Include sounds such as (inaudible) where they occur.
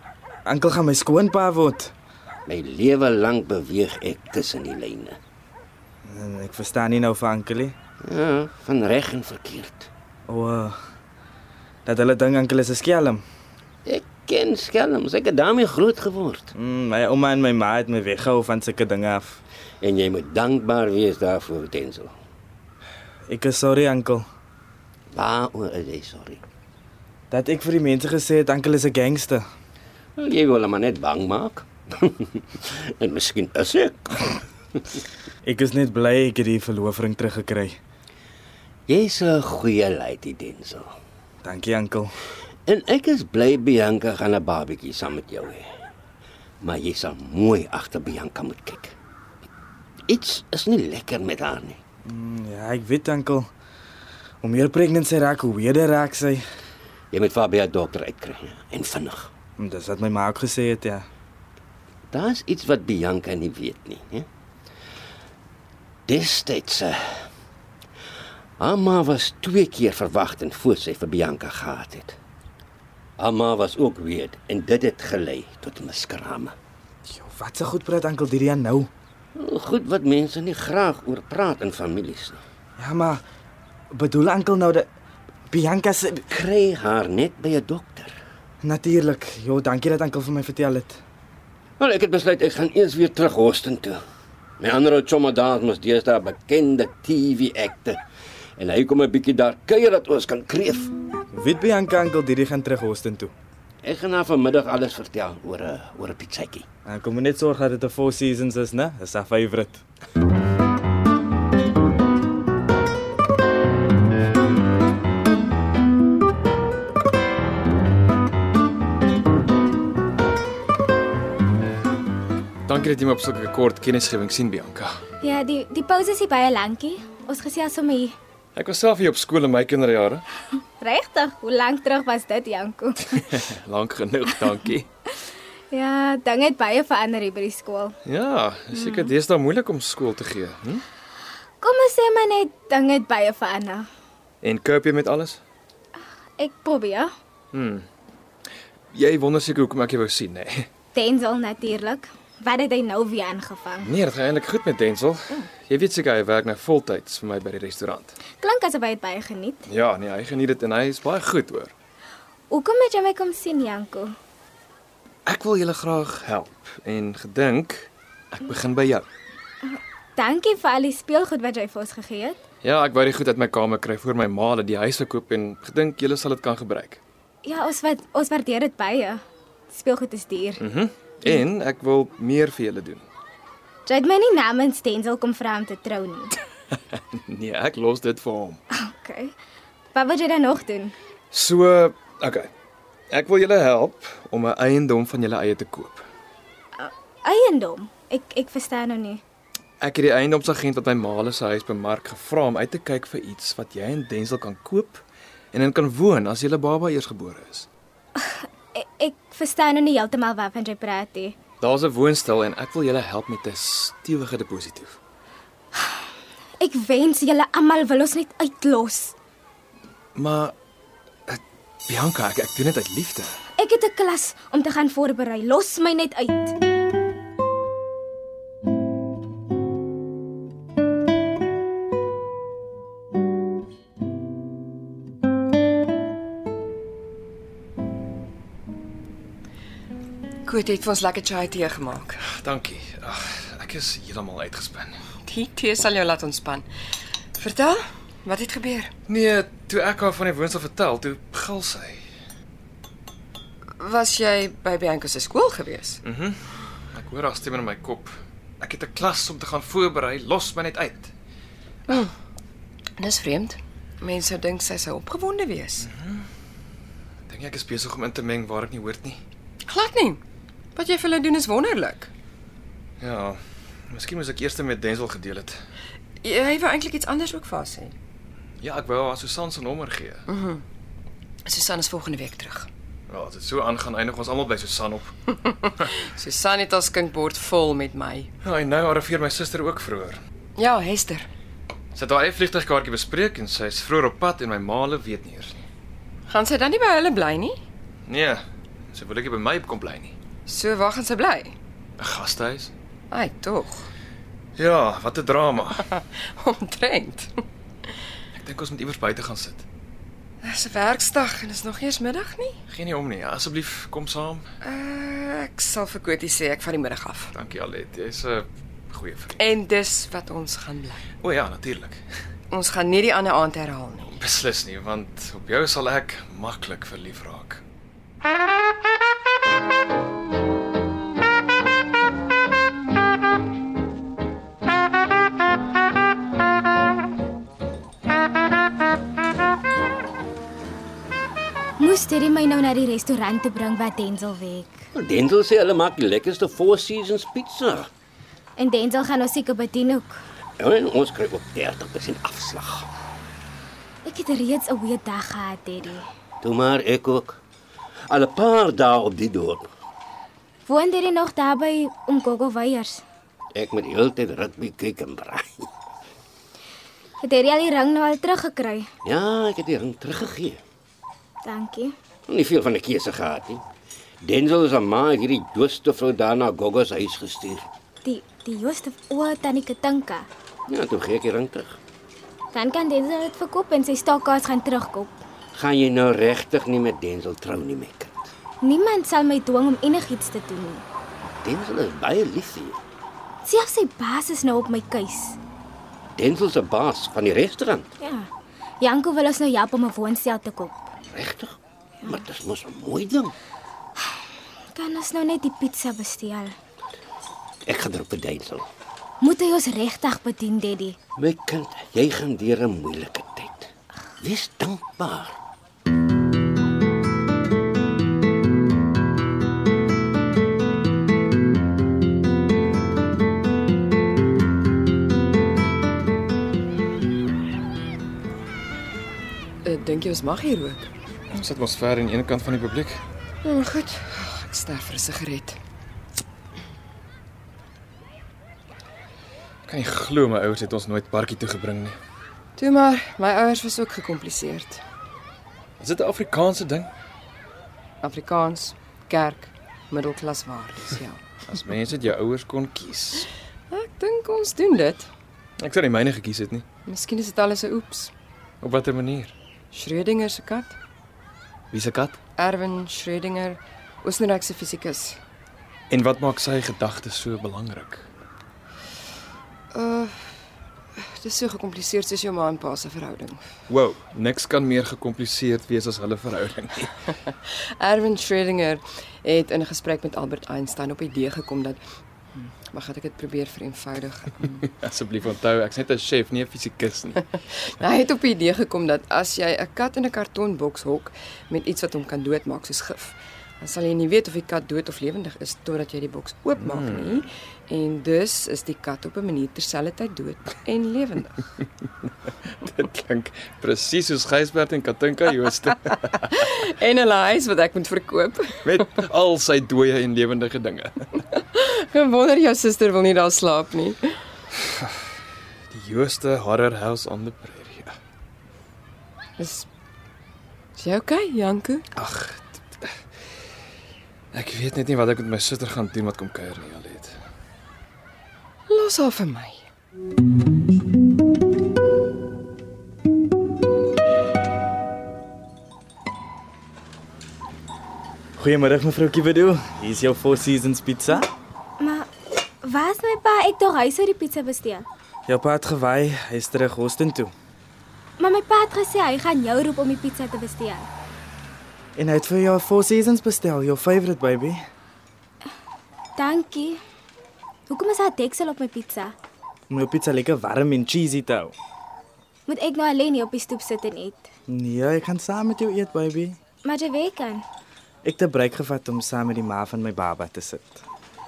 Oom gaan my skoonpa word. My lewe lank beweeg ek tussen die lyne. En Ek verstaan nie nou vir oom nie. Ja, van reg en verkeerd. O. eh, Dat hulle dink oom is 'n skelm. Ek ken skelms, ek het daarmee groot geword Mm, my ouma en my ma het my weggehou van sulke dinge af. en jy moet dankbaar wees daarvoor, Denzel. Ek is sorry oom Waaroor is jy sorry? dat ek vir die mense gesê het oom is 'n gangster. Wel, Jy wil hom maar net bang maak. (laughs) en miskien is ek. Ek is net bly ek het die verloofring teruggekry. Jy's 'n goeie laaitie, Denzel. Dankie oom. En ek is bly Bianca gaan 'n babatjie saam met jou hê. Maar jy sal mooi agter Bianca moet kyk. Iets is nie lekker met haar nie. Mm, ja, ek weet oom. Hoe meer pregnant sy raak, hoe weerder raak sy. Jy moet vir haar by 'n dokter uitkry en vinnig. Mm, Dis wat my ma ook gesê het, ja. Daar's iets wat Bianca nie weet nie, hè? Destyds uh, Amma was twee keer verwag en voor sy vir Bianca gehad het. Amma was ook weet en dit het gelei tot miskrame. Jo, wat 'n goed praat oom Dirian nou. Goed wat mense nie graag oor praat in families nie. Ja, maar bedoel oom nou dat Bianca se Kry haar net by 'n dokter. Natuurlik. Jo, dankie dat oom vir my vertel het. Wel, ek het besluit ek gaan eers weer terug Houston toe. My ander ou chomma daar mos deesdae 'n bekende TV-akte en hy kom 'n bietjie daar kuier dat ons kan kreef. Weet Bianca oom Diri gaan terug Houston toe. Ek gaan haar vanmiddag alles vertel oor 'n oor 'n pizzatjie. En kom net sorg dat dit 'n Four Seasons is, né? Dis haar favourite. Dankie dat jy my op sulke kort kennisgewing sien, Bianca. Ja, die die pause is nie baie lankie. Ons gesels sommer hier. Ek was self hier op skool in my kinderjare. Regtig, hoe lank terug was dit, Janko? (laughs) Lank genoeg, dankie. Ja, dinge het baie verander hier by die skool. (laughs) Ja, is seker deesdae moeilik om skool te gee, hm? Kom ons sê maar net dinge het baie verander. En cope jy met alles? Ek probeer. Jy wonder seker hoekom ek jou wou sien, nê? Nee. Denzel natuurlik. Wat het hy nou weer aangevang? (laughs) nee, dit gaan eintlik goed met Denzel. Jy weet seker hy werk nou voltyds vir my by die restaurant. Klink asof hy dit baie geniet. Ja, nee, hy geniet dit en hy is baie goed hoor. Hoekom het jy my kom sien, Janko? Ek wil julle graag help en gedink ek begin by jou. Dankie vir al die speelgoed wat jy vir ons gegee het. Ja, ek wou dit goed uit my kamer kry voor my ma het die huis gekoop en gedink julle sal dit kan gebruik. Ja, ons wat ons waardeer dit baie. Speelgoed is duur. Mm. Mhm. Mm en ek wil meer vir julle doen. Jy het my nie namens Denzel kom vra om te trou nie. (laughs) (laughs) Nee, ek los dit vir hom. Okay. Wat wil jy dan nog doen? So, okay. Ek wil julle help om 'n eiendom van julle eie te koop. Eiendom. Ek ek verstaan nou nie. Ek het die eiendomsagent wat my ma se huis bemark gevra om uit te kyk vir iets wat jy en Denzel kan koop en in kan woon as julle baba eersgebore is. Ek, ek verstaan nou nie heeltemal waarvan jy praat nie. Daar's 'n woonstel en ek wil julle help met 'n stewige deposito. Ek wens julle almal wil ons net uitlos. Maar eh, Bianca, ek, ek doen dit uit liefde. Ek het 'n klas om te gaan voorberei. Los my net uit. Koet het vir ons lekker chai tee gemaak. Dankie. Ag, ek is heeltemal uitgespin. Die tee sal jou laat ontspan. Vertel, wat het gebeur? Nee, toe ek haar van die woonstel vertel, toe gil sy. Was jy by Bianca se skool gewees? Ek hoor haar stem in my kop. Ek het 'n klas om te gaan voorberei, los my net uit. Dis vreemd. Mense sou dink sy sou opgewonde wees. Dink jy ek is besig om in te meng waar ek nie hoort nie? Glad nie. Wat jy vir hulle doen is wonderlik. Ja. Miskien moes ek eers met Denzel gedeel het. Jy wou eintlik iets anders ook vir haar sê. Ja, ek wou haar Susan se nommer gee. Susan is volgende week terug. Ja, as dit so aangaan, eindig ons almal by Susan op. Susan het ons skinkbord vol met my. Ja, en nou arriveer my suster ook vroeër. Ja, Hester. Sy het haar eie vliegtuigkaartjie bespreek en sy is vroeër op pad en my maale weet nie eers nie. Gaan sy dan nie by hulle bly nie? Nee, sy wil ek by my kom bly nie. So waar gaan sy bly? 'n Gastehuis? Ai, tog. (laughs) Ja, wat 'n drama. Omtrent. Ek dink ons moet iewers buite gaan sit. Dis 'n werksdag en is nog eers middag nie. Geen nie om nie. Asseblief, kom saam. Uh, ek sal vir Kotie sê ek vat die middag af. Dankie Alet. Jy's 'n goeie vriend. En dis wat ons gaan bly. O ja, natuurlik. Ons gaan nie die ander aand herhaal nie. Beslis nie, want op jou sal ek maklik verlief raak. Moes dit my nou na die restaurant toe bring waar Denzel werk. Wel, Denzel sê hulle maak die lekkerste Four Seasons pizza. Ja, En Denzel gaan ons seker bedien ook. En ons kry ook 30% afslag. Ek het reeds 'n goeie dag gehad, Daddy. Toe maar ek ook al 'n paar dae op die dorp. Woon Daddy nog daarby om Gogo weiers? Ek moet heeltyd rugby kyk en braai. (laughs) Het Daddy al die ring nou al teruggekry? Ja, ek het die ring teruggegee. Dankie. Nie veel van 'n keuse gehad nie. Denzel se ma het hierdie doodste vrou daarna Gogo se huis gestuur. Die die Jooste o tannie Katinka. Ja, toe gee ek die ring terug. Dan kan Denzel dit verkoop en sy stakkaas gaan terugkoop. Gaan jy nou regtig nie met Denzel trou nie, my kind? Niemand sal my dwing om enigiets te doen nie. Denzel is baie lief vir jou. Selfs sy baas is nou op my keus. Denzel se baas van die restaurant, Ja. Janko wil ons nou help om 'n woonstel te koop. regtig? Maar dit mos 'n mooi ding. Kan ons nou net die pizza bestel? Ek gaan er dink vir Denzel. Moet hy ons regtig bedien, Daddy? My kind, jy gaan deur 'n moeilike tyd. Wees dankbaar. Ek Eh, dink jy ons mag hier rook. Ja, Ons sit mos ver aan die een kant van die publiek. Oh, goed. Ag, Ek sterf vir 'n sigaret. Kan jy glo my ouers het ons nooit parkie toe gebring nie. Toe maar, my ouers was ook gekompliseerd. Is dit 'n Afrikaanse ding? Afrikaans, kerk, middelklas waardes, ja. As mense dit jou ouers kon kies. (laughs) Ek dink ons doen dit. Ek sou nie myne gekies het nie. Miskien is dit alles 'n oeps. Op watter manier? Schrödinger se kat, Wie se kat? Erwin Schrödinger, Oostenrykse fisikus. En wat maak sy gedagtes so belangrik? Uh dis so gekompliseerd soos jou ma en pa se verhouding. Wow, niks kan meer gekompliseerd wees as hulle verhouding (laughs) nie. Erwin Schrödinger het in 'n gesprek met Albert Einstein op die idee gekom dat Hmm, wag, het ek dit probeer vereenvoudig. Hmm. Asseblief onthou, ek's net 'n chef, nie 'n fisikus nie. Hy het op die idee gekom dat as jy 'n kat in 'n kartonboks hok met iets wat hom kan doodmaak soos gif, dan sal jy nie weet of die kat dood of lewendig is totdat jy die boks oopmaak nie. En dus is die kat op 'n manier terselfdertyd dood en lewendig. Dit klink presies soos Gysbert en Katinka Jooste (laughs) en 'n huis wat ek moet verkoop. (laughs) met al sy dooie en lewendige dinge. Wonder jou suster wil nie daar slaap nie. Die Jooste Horror House on the Prairie. Ja, Is Is jy okay, Janko? Ek weet net nie wat ek met my suster gaan doen wat kom kuier nie, Alet. Los haar vir my. Goeiemôre mevrou Kibedo. Hier is jou Four Seasons pizza. Maar waar's my pa? Ek dink hy sou die pizza bestel. Jou pa het gewaai, hy is terug Houston toe. Maar my pa het gesê hy gaan jou roep om die pizza te bestel. En hy het vir jou Four Seasons bestel, jou favorite baby. Dankie. Hoekom is daar deksel op my pizza? Om jou pizza lekker warm en cheesy te hou. Moet ek nou alleen hier op die stoep sit en eet? Nee, ek gaan saam met jou eet baby. Maar jy weet kan. Ek het 'n break gevat om saam met die ma van my baba te sit.